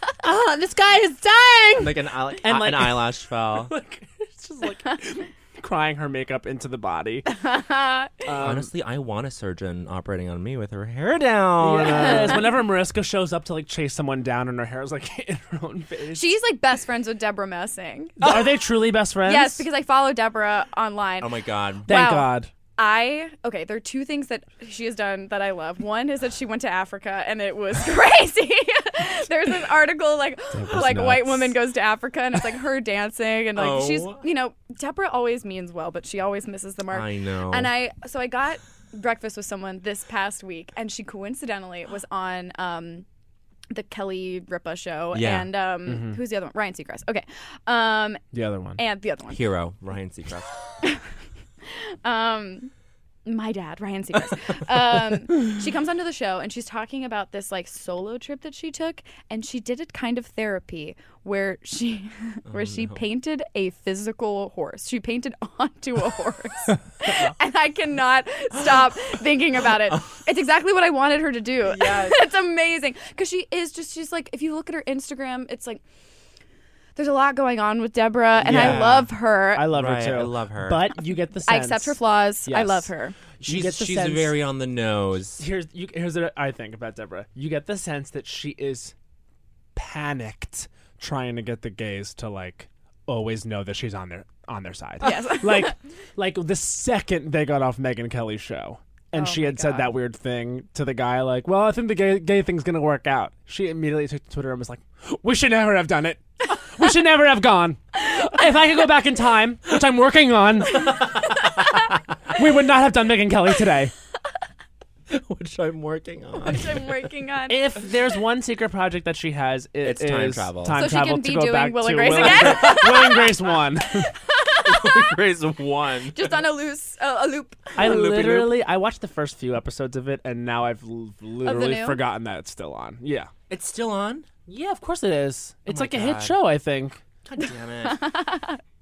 oh this guy is dying like an, eyel- And uh, like- an eyelash fell. like it's just like crying her makeup into the body Um, Honestly, I want a surgeon operating on me with her hair down. Yes, whenever Mariska shows up to like chase someone down and her hair is like in her own face She's like best friends with Deborah Messing. are they truly best friends Yes, because I follow Deborah online. Oh my god. thank Wow. god I okay, there are two things that she has done that I love. One is that she went to Africa and it was crazy. There's this article like like white nuts. woman goes to Africa and it's like her dancing and like she's Oh. you know, Deborah always means well, but she always misses the mark. I know. And I so I got breakfast with someone this past week and she coincidentally was on um the Kelly Ripa show Yeah. and um who's the other one? Ryan Seacrest. Okay. Um the other one and the other one. Hero Ryan Seacrest. um my dad ryan seacrest um, she comes onto the show and she's talking about this like solo trip that she took and she did it kind of therapy where she where she painted a physical horse she painted onto a horse and i cannot stop thinking about it it's exactly what i wanted her to do it's amazing because she is just she's like if you look at her instagram it's like there's a lot going on with deborah and i Yeah. love her i love Right, her too I love her. but you get the sense I accept her flaws. I Yes. love her. You She's get the she's sense- very on the nose. here's you, here's what I think about Deborah. You get the sense that she is panicked trying to get the gays to like always know that she's on their on their side. Yes. like like the second they got off Megan Kelly's show and she had said that weird thing to the guy like, "Well, I think the gay gay thing's going to work out." She immediately took to Twitter and was like, "We should never have done it." we should never have gone. If I could go back in time, which I'm working on, we would not have done Megan Kelly today. which I'm working on. which I'm working on. If there's one secret project that she has, it It's time is travel. Time So she travel can be to go doing back Will and to Grace Will again? Will and Grace one. Raise one. Just on a loose uh, a loop. I Loopy loop. literally, I watched the first few episodes of it, and now I've l- literally new? forgotten that it's still on. Yeah. Oh It's still on. Yeah, of course it is. It's my like a hit God. show, I think. God damn it.